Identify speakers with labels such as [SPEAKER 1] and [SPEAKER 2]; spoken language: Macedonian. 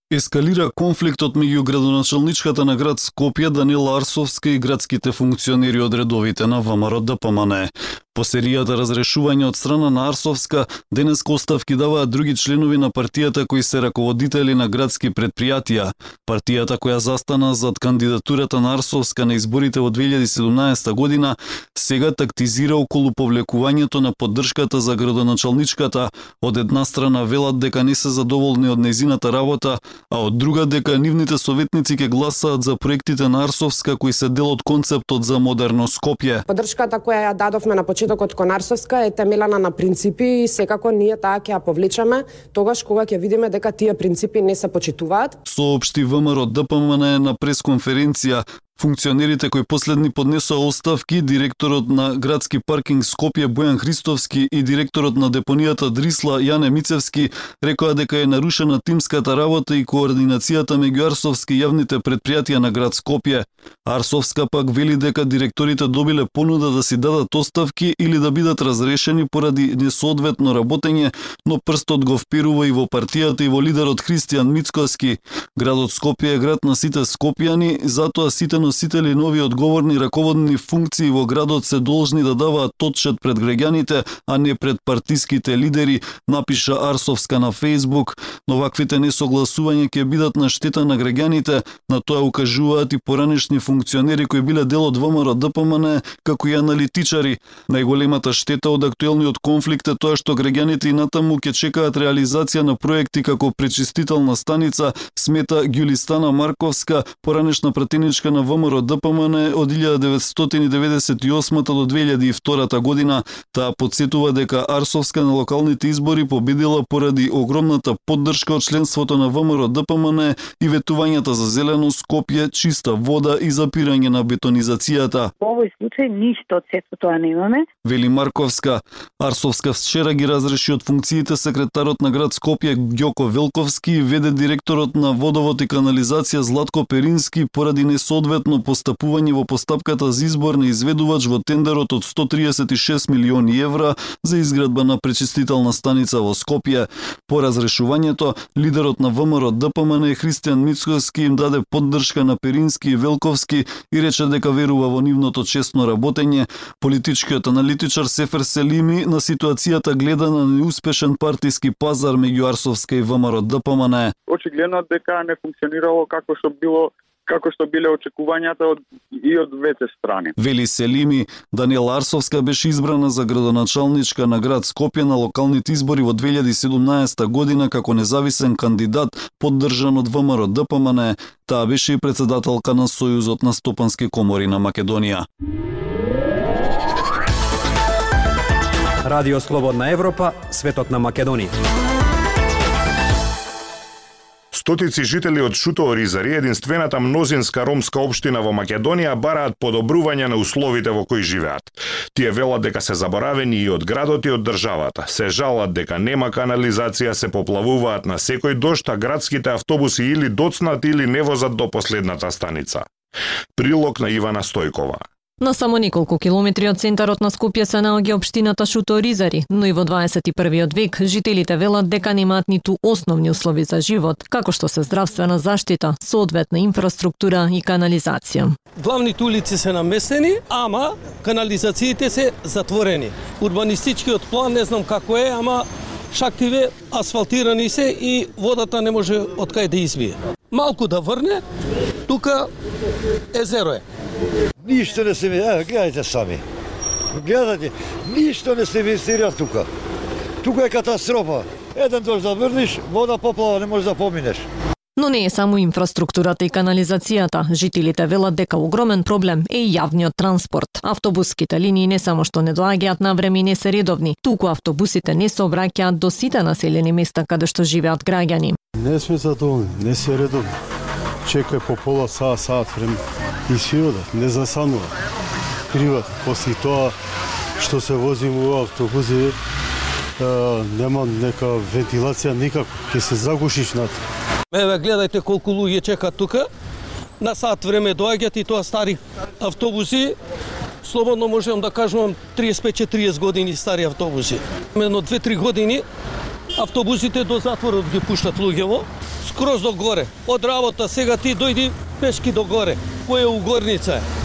[SPEAKER 1] Ескалира конфликтот меѓу градоначалничката на град Скопје Данила Арсовска и градските функционери од редовите на ВМРО да ДПМН. По серијата разрешување од страна на Арсовска, денес оставки даваат други членови на партијата кои се раководители на градски предпријатија. Партијата која застана зад кандидатурата на Арсовска на изборите во 2017 година, сега тактизира околу повлекувањето на поддршката за градоначалничката. Од една страна велат дека не се задоволни од незината работа, а од друга дека нивните советници ќе гласаат за проектите на Арсовска кои се дел од концептот за модерно Скопје.
[SPEAKER 2] Поддршката која ја дадовме на почетокот кон Арсовска е темелена на принципи и секако ние таа ќе ја повлечеме тогаш кога ќе видиме дека тие принципи не се почитуваат.
[SPEAKER 1] Соопшти ВМРО ДПМН на пресконференција Функционерите кои последни поднесоа оставки, директорот на градски паркинг Скопје Бојан Христовски и директорот на депонијата Дрисла Јане Мицевски рекоа дека е нарушена тимската работа и координацијата меѓу Арсовски јавните предпријатија на град Скопје. Арсовска пак вели дека директорите добиле понуда да си дадат оставки или да бидат разрешени поради несоодветно работење, но прстот го впирува и во партијата и во лидерот Христијан Мицковски. Градот Скопје е град на сите скопјани, затоа сите носители нови одговорни раководни функции во градот се должни да даваат отчет пред граѓаните, а не пред партиските лидери, напиша Арсовска на Фейсбук, но ваквите несогласувања ќе бидат на штета на граѓаните, на тоа укажуваат и поранешни функционери кои биле дел од ВМРО ДПМН, како и аналитичари. Најголемата штета од актуелниот конфликт е тоа што граѓаните и натаму ќе чекаат реализација на проекти како пречистителна станица, смета Ѓулистана Марковска, поранешна пратеничка на ВМРО ДПМН од 1998 до 2002 година. Таа подсетува дека Арсовска на локалните избори победила поради огромната поддршка од членството на ВМРО ДПМН и ветувањата за зелено Скопје, чиста вода и запирање на бетонизацијата.
[SPEAKER 3] Во овој случај ништо од сето тоа немаме.
[SPEAKER 1] Вели Марковска, Арсовска вчера ги разреши од функциите секретарот на град Скопје Ѓоко Велковски и веде директорот на водовод и канализација Златко Перински поради несоодветно постапување во постапката за избор на изведувач во тендерот од 136 милиони евра за изградба на пречистителна станица во Скопје. По разрешувањето, лидерот на ВМРО ДПМН Христијан Мицковски им даде поддршка на Перински и Велковски и рече дека верува во нивното честно работење. Политичкиот аналитичар Сефер Селими на ситуацијата гледа на неуспешен партиски пазар меѓу Арсовска и ВМРО ДПМН.
[SPEAKER 4] Очигледно дека не функционирало како што било како што биле очекувањата од, и од двете страни.
[SPEAKER 1] Вели Селими, Даниела Арсовска беше избрана за градоначалничка на град Скопје на локалните избори во 2017 година како независен кандидат поддржан од ВМРО ДПМН. Таа беше и председателка на Сојузот на стопански комори на Македонија.
[SPEAKER 5] Радио Слободна Европа, светот на Македонија.
[SPEAKER 6] Стотици жители од Шутооризари, единствената мнозинска ромска општина во Македонија, бараат подобрување на условите во кои живеат. Тие велат дека се заборавени и од градот и од државата. Се жалат дека нема канализација, се поплавуваат на секој дошт, а градските автобуси или доцнат или не возат до последната станица. Прилог на Ивана Стојкова.
[SPEAKER 7] На само неколку километри од центарот на Скопје се наоѓа општината Шуторизари, но и во 21 век жителите велат дека немаат ниту основни услови за живот, како што се здравствена заштита, соодветна инфраструктура и канализација.
[SPEAKER 8] Главните улици се наместени, ама канализациите се затворени. Урбанистичкиот план не знам како е, ама шактиве асфалтирани се и водата не може од кај да избие. Малку да врне, тука езеро е.
[SPEAKER 9] Ништо не се ми... Ево, гледайте сами. Гледате, ништо не се инвестира тука. Тука е катастрофа. Еден дожд да врниш, вода поплава, не можеш да поминеш.
[SPEAKER 7] Но не е само инфраструктурата и канализацијата. Жителите велат дека огромен проблем е и јавниот транспорт. Автобуските линии не само што не доаѓаат на време и не се редовни, туку автобусите не се обраќаат до сите населени места каде што живеат граѓани.
[SPEAKER 10] Не сме задоволни, не се редовни. Чекај по пола саа саат време и си одат, не засанува. Криват, после тоа што се возим во автобуси, нема нека вентилација никако, ќе се загушиш над.
[SPEAKER 8] Еве гледајте колку луѓе чекаат тука. На сат време доаѓаат и тоа стари автобуси. Слободно можам да кажувам 35-40 години стари автобуси. Мено 2-3 години автобусите до затворот ги пуштат луѓево, скроз до горе. Од работа сега ти дојди пешки до горе. Кој е у горница?